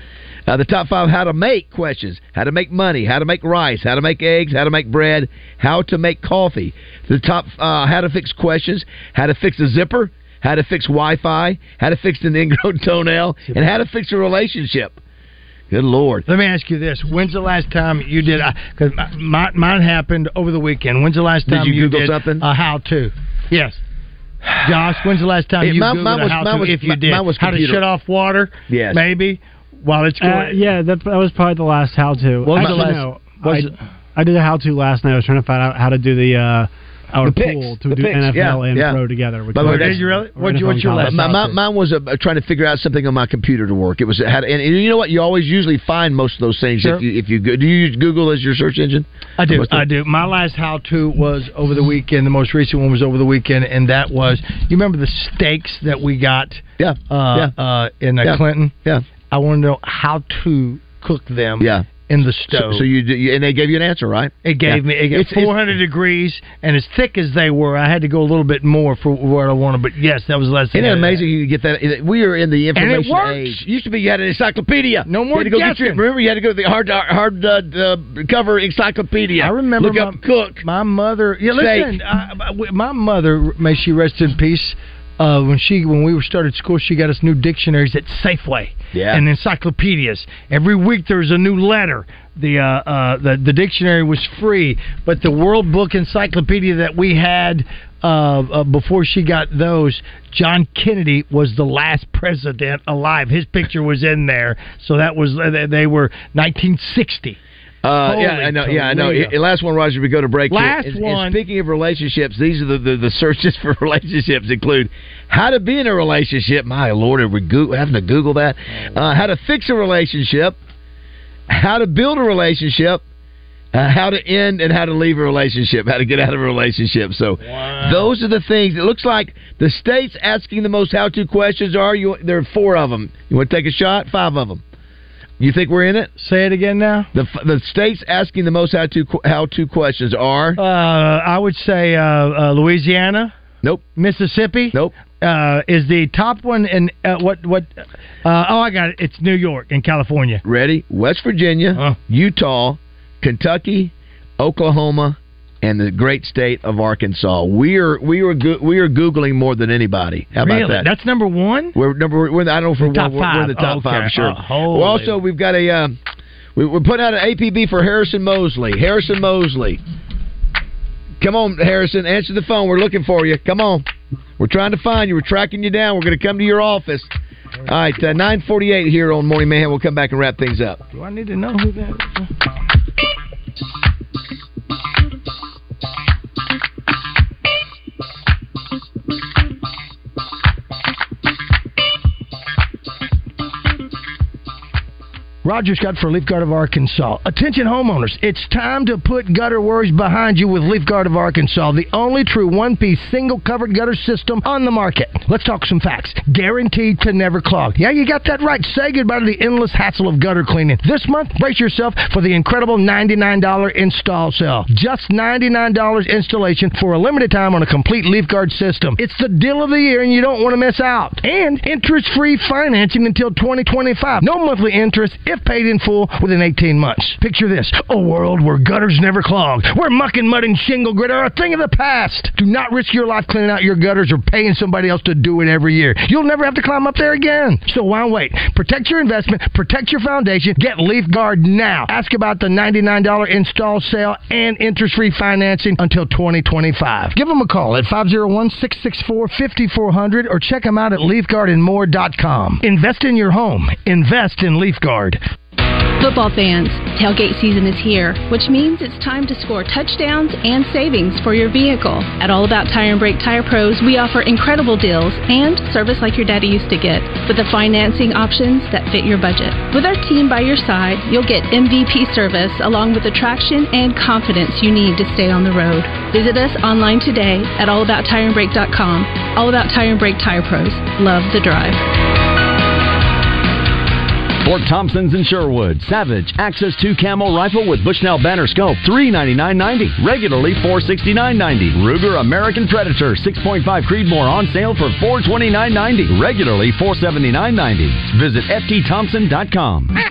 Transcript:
Uh, the top five how to make questions: how to make money, how to make rice, how to make eggs, how to make bread, how to make coffee. The top uh, how to fix questions: how to fix a zipper, how to fix Wi-Fi, how to fix an ingrown toenail, and how to fix a relationship. Good lord. Let me ask you this: When's the last time you did? uh, Because mine, mine happened over the weekend. When's the last Did time you Google did something? A how-to? Yes. Josh, when's the last time It- you mine- Googled mine a was- how-to? mine was- if you mine- did, mine was how to computer. shut off water? Yes. Maybe while it's going. Uh, yeah, that, that was probably the last how to. What was the last- No, what was I, I did a how to last night. I was trying to find out how to do the uh, our Oh, The picks, pool to the do picks, NFL yeah, and yeah. pro together. which By the way, was- that's- or NFL college. My- my- mine was uh, trying to figure out something on my computer to work. It was how to, and you know what? You always usually find most of those things Sure. if you if you go, do you use Google as your search engine? I do. What's the- I do. My last how to was over the weekend. The most recent one was over the weekend, and that was you remember the steaks that we got? Yeah. Uh, Uh, in uh, Yeah. Clinton. Yeah. I want to know how to cook them. Yeah. In the So- stove. So, you, do- you and they gave you an answer, right? It gave me it gave 400 degrees and as thick as they were, I had to go a little bit more for what I wanted. But yes, that was the last. thing Isn't it I did. amazing you get that? We are in the And it information works. age. Used to be you had an encyclopedia. No You more had to go get your, guessing. remember, you had to go to the hard hard uh, uh, cover encyclopedia. I remember Look my, up cook. My mother. Yeah, Steak. listen. I, I- my mother, may she rest in peace. Uh, when she when we started school, she got us new dictionaries at Safeway Yeah. and encyclopedias. Every week there was a new letter. The uh, uh, the the dictionary was free, but the World Book Encyclopedia that we had uh, uh, before she got those, John Kennedy was the last president alive. His picture was in there, so that was uh, they- they were 1960. Uh, Holy yeah, I know. Yeah, I know. Toledo. Yeah, Last one, Roger. We go to break. here. Last And- and one. speaking of relationships, these are the, the, the searches for relationships include how to be in a relationship. My lord, are we go- having to Google that? Uh, how to fix a relationship, how to build a relationship, uh, how to end and how to leave a relationship, how to get out of a relationship. So those are the things. It looks like the states asking the most how-to questions are. You there are four of them. You want to take a shot? Five of them. You think we're in it? Say it again now. The f- the states asking the most how to how to questions are Uh, I would say uh, uh, Louisiana. Nope. Mississippi. Nope. Uh, is the top one in uh, what what? Uh, oh, I got it. It's New York and California. ready West Virginia, Uh-huh. Utah, Kentucky, Oklahoma, and the great state of Arkansas. We are we are go- we are googling more than anybody. How really? about that? That's number one. We're number. We're, I don't know if we're, top we're, we're in the five. top Okay. five. Sure. Uh, holy- Well, also, we've got a. Um, we, we're putting out an APB for Harrison Mosley. Harrison Mosley. Come on, Harrison. Answer the phone. We're looking for you. Come on. We're trying to find you. We're tracking you down. We're going to come to your office. All right, uh, 948 here on Morning Mayhem. We'll come back and wrap things up. Do I need to know who that? Is? Roger Scott for Leaf Guard of Arkansas. Attention homeowners, it's time to put gutter worries behind you with Leaf Guard of Arkansas, the only true one piece single covered gutter system on the market. Let's talk some facts. Guaranteed to never clog. Yeah, you got that right. Say goodbye to the endless hassle of gutter cleaning. This month, brace yourself for the incredible $99 install sale. Just $99 installation for a limited time on a complete Leaf Guard system. It's the deal of the year and you don't want to miss out. And interest free financing until 2025. No monthly interest if paid in full within 18 months. Picture this a world where gutters never clog, where muck and mud and shingle grit are a thing of the past. Do not risk your life cleaning out your gutters or paying somebody else to do it every year. You'll never have to climb up there again. So why wait? Protect your investment, protect your foundation, get Leaf Guard now. Ask about the $99 install sale and interest free financing until 2025. Give them a call at 501 664 5400 or check them out at leafguardandmore.com. Invest in your home, invest in Leaf Guard. Football fans, tailgate season is here, which means it's time to score touchdowns and savings for your vehicle. At All About Tire and Brake Tire Pros, we offer incredible deals and service like your daddy used to get, with the financing options that fit your budget. With our team by your side, you'll get MVP service along with the traction and confidence you need to stay on the road. Visit us online today at allabouttireandbrake.com. All About Tire and Brake Tire Pros. Love the drive. Fort Thompson's in Sherwood. Savage Access 2 Camel Rifle with Bushnell Banner Scope, $399.90. Regularly $469.90. Ruger American Predator 6.5 Creedmoor on sale for $429.90. Regularly $479.90. Visit ftthompson.com.